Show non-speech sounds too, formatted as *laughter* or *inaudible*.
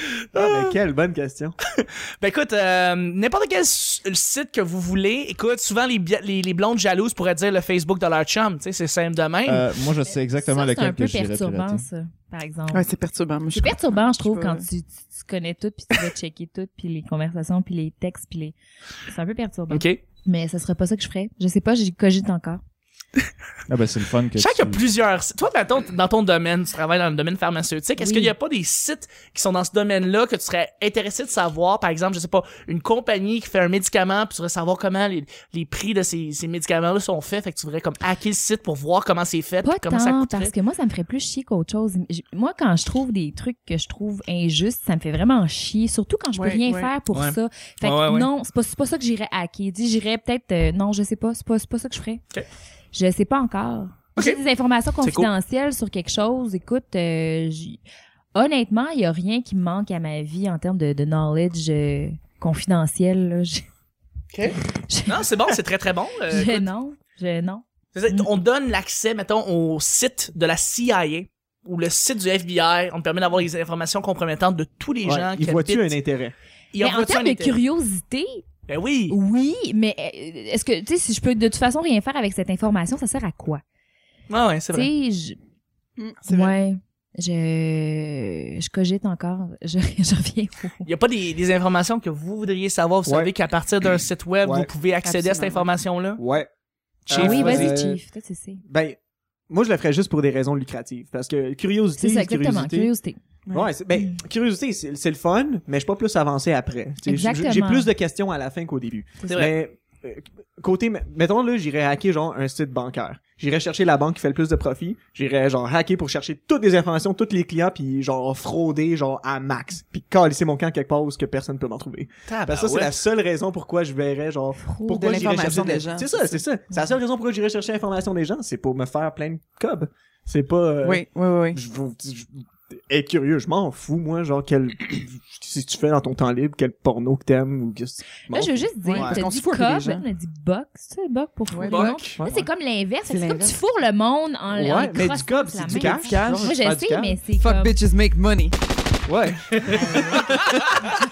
Ah, mais quelle bonne question. Ben écoute, euh, n'importe quel s- site que vous voulez, écoute, souvent les, bia- les, les blondes jalouses pourraient dire le Facebook de leur chum, tu sais, c'est simple de même. Euh, moi, je sais exactement Ça, C'est un lequel peu que j'irais pirater. perturbant, ça, par exemple. Ouais, c'est perturbant. Moi, je C'est perturbant, je trouve, je quand peux- tu, tu, tu connais tout, puis tu vas checker tout, puis les conversations, puis les textes, puis les... C'est un peu perturbant. OK. Mais ça serait pas ça que je ferais. Je sais pas, j'y cogite encore. Ah ben, c'est le fun Je que sais qu'il y a tu- plusieurs sites. Toi, dans ton, dans ton domaine, tu travailles dans le domaine pharmaceutique, est-ce Oui. qu'il n'y a pas des sites qui sont dans ce domaine-là que tu serais intéressé de savoir? Par exemple, je sais pas, une compagnie qui fait un médicament, puis tu voudrais savoir comment les, les prix de ces, ces médicaments-là sont faits, fait que tu voudrais comme hacker le site pour voir comment c'est fait, Pas puis comment ça tant, coûterait. parce que moi, ça me ferait plus chier qu'autre chose. J- Moi, quand je trouve des trucs que je trouve injustes, ça me fait vraiment chier, surtout quand je peux Ouais, rien ouais. faire pour Ouais. ça. Fait que Ouais, ouais, ouais. non, c'est pas, c'est pas ça que j'irais hacker. Dis, j'irais peut-être... euh, non, je sais pas, c'est pas, c'est pas ça que je ferais. Ok. Je sais pas encore. Ok. J'ai des informations cool. confidentielles sur quelque chose. Écoute, euh, j'y- honnêtement, il y a rien qui me manque à ma vie en termes de, de knowledge euh, confidentiel. Là. Je- Non, c'est bon, c'est très très bon. Euh, *laughs* je- écoute, non, je, non. c'est ça, on donne l'accès, mettons, au site de la CIA ou le site du FBI. On te permet d'avoir les informations compromettantes de tous les Ouais, gens qui il voit-tu un habitent. intérêt? Il en Mais en voit-tu termes un de intérêt? curiosité, Ben oui. oui, mais euh, est-ce que, tu sais, si je peux de toute façon rien faire avec cette information, ça sert à quoi? Ah ouais, c'est Tu vrai. sais, je- trouve- c'est vrai. ouais, je, je cogite encore, je, *laughs* je reviens au... Il n'y a pas des, des informations que vous voudriez savoir. Vous Ouais. savez qu'à *clears throat* partir d'un site web, Ouais. vous pouvez accéder à cette Absolument. information-là. Ouais. Ah oui, Euh, vas-y, euh, Chief, toi, tu sais. Ben, moi, je le ferais juste pour des raisons lucratives. Parce que curiosité, C'est ça, exactement, curiosité. curiosité. Ouais, c'est- ben, Hmm. curiosité, c'est c'est le fun, mais je suis pas plus avancé après. Tu sais, j'ai- J'ai Exactement. plus de questions à la fin qu'au début. C'est vrai. Mais euh, côté, me- mettons là, j'irais hacker genre un site bancaire. J'irais chercher la banque qui fait le plus de profit. J'irais genre hacker pour chercher toutes les informations, tous les clients, puis genre frauder genre à max. Puis calisser mon camp quelque part où ce que personne peut m'en trouver. Parce que ça, c'est la seule raison pourquoi je verrais genre pourquoi de j'irais chercher l'information des gens. C'est ça, c'est ça. C'est la seule raison pourquoi j'irais chercher l'information des gens, c'est pour me faire plein de cobs. C'est pas. euh, Oui, oui, oui. je, vous- je- être curieux, je m'en fous, moi, genre, quel, *coughs* si tu fais dans ton temps libre, quel porno que t'aimes ou qu'est-ce que tu Là, je veux juste dire, Ouais, parce t'as qu'on dit se fout avec les cob, gens. on a dit box, tu sais, box pour fourrer. Ouais, le monde. Buck. Là, c'est comme l'inverse. C'est C'est comme l'inverse. tu fourres le monde en Ouais, en mais du crosse, cob, la c'est Du main. cash, cash. Moi, Pas je du sais, cash. mais c'est Fuck comme... bitches make money. Ouais.